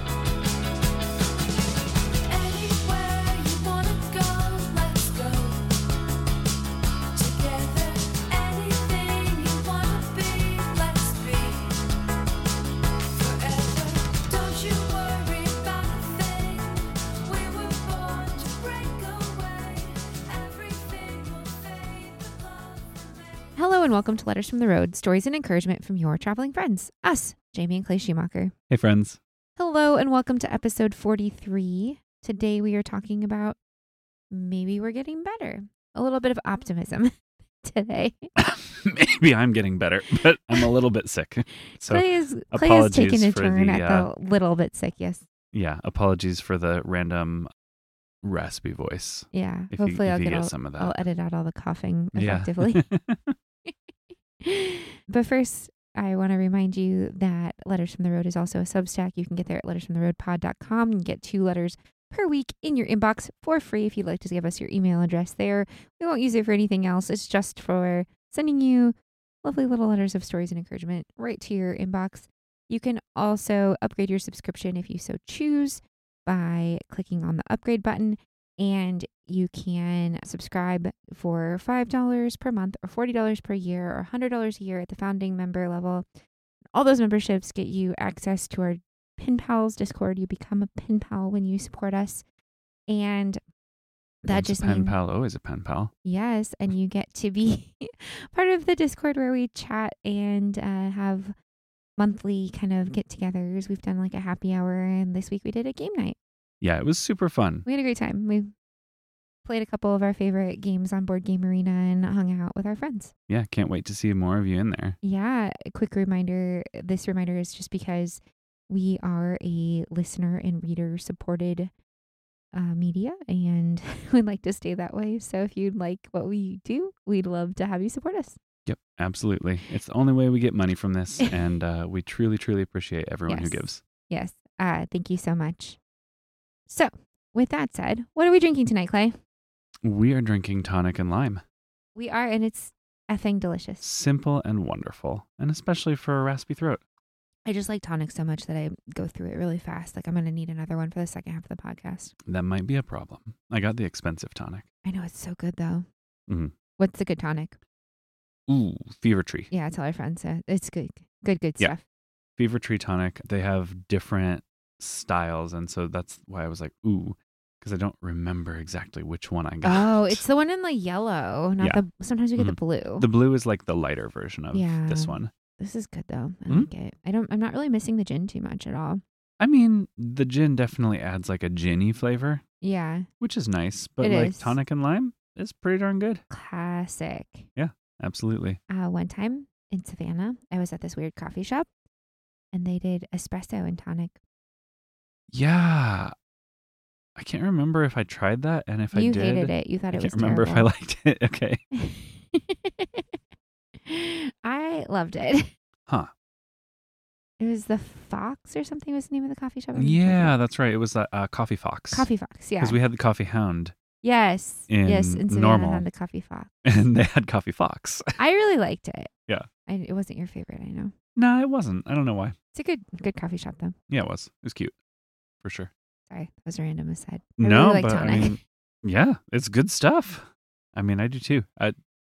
Anywhere you wanna go, let's go together. Anything you wanna be, let's be forever. Don't you worry about a thing. We were born to break away. Everything will fade, but love remains. Hello and welcome to Letters from the Road, stories and encouragement from your traveling friends, us, Jamie and Clay Schumacher. Hey, friends. Hello and welcome to episode 43. Today we are talking about maybe we're getting better. A little bit of optimism today. Maybe I'm getting better, but I'm a little bit sick. So, Clay is Clay is taking apologies a for turn the, at uh, the little bit sick. Yes, yeah, apologies for the random raspy voice. yeah. If Hopefully, you, if I'll you get get all, some of that. I'll edit out all the coughing Yeah. effectively. but first, I want to remind you that Letters from the Road is also a Substack. You can get there at lettersfromtheroadpod.com and get two letters per week in your inbox for free if you'd like to give us your email address there. We won't use it for anything else. It's just for sending you lovely little letters of stories and encouragement right to your inbox. You can also upgrade your subscription if you so choose by clicking on the upgrade button and you can subscribe for $5 per month or $40 per year or $100 a year at the founding member level. All those memberships get you access to our Pin Pals Discord. You become a Pin Pal when you support us. And that Once a just pen means pal, always a pen pal. Yes, and you get to be part of the Discord where we chat and uh, have monthly kind of get-togethers. We've done like a happy hour, and this week we did a game night. Yeah, it was super fun. We had a great time. We played a couple of our favorite games on Board Game Arena and hung out with our friends. Yeah, can't wait to see more of you in there. Yeah, a quick reminder. This reminder is just because we are a listener and reader supported uh, media and we'd like to stay that way. So if you'd like what we do, we'd love to have you support us. Yep, absolutely. It's the only way we get money from this, and uh, we truly, truly appreciate everyone who Yes. gives. Yes. Uh, thank you so much. So, with that said, what are we drinking tonight, Clay? We are drinking tonic and lime. We are, and it's effing delicious. Simple and wonderful, and especially for a raspy throat. I just like tonic so much that I go through it really fast. Like, I'm going to need another one for the second half of the podcast. That might be a problem. I got the expensive tonic. I know it's so good, though. Mhm. What's the good tonic? Ooh, Fever Tree. Yeah, tell our friends. Uh, it's good. Good, good Yeah. stuff. Fever Tree tonic. They have different styles, and so that's why I was like, ooh, because I don't remember exactly which one I got. Oh, it's the one in the yellow, not Yeah. Mm-hmm. the. Sometimes we get the blue. the blue is like the lighter version of Oh. Yeah. this one. this is good though. I Mhm. like it. I don't. I'm not really missing the gin too much at all. I mean, the gin definitely adds like a ginny flavor, Yeah, which is nice, but It like is. tonic and lime is pretty darn good. classic. Absolutely. uh, one time in Savannah, I was at this weird coffee shop and they did espresso and tonic. Yeah. I can't remember if I tried that and if I you did. hated it. You thought I it was can't remember terrible. if I liked it. Okay. I loved it. Huh. It was the Fox or something was the name of the coffee shop. I remember. Yeah, that's right. It was that uh, Coffee Fox. Coffee Fox. Yeah. Because we had the Coffee Hound yes. yes. in In Savannah normal. had the coffee fox. and they had Coffee Fox. I really liked it. Yeah. I, it wasn't your favorite. I know. no, it wasn't. I don't know why. It's a good, good coffee shop though. Yeah, it was. It was cute. For sure. Sorry, that was a random aside. I no, really like but tonic. I mean, yeah, it's good stuff. I mean, I do too. I,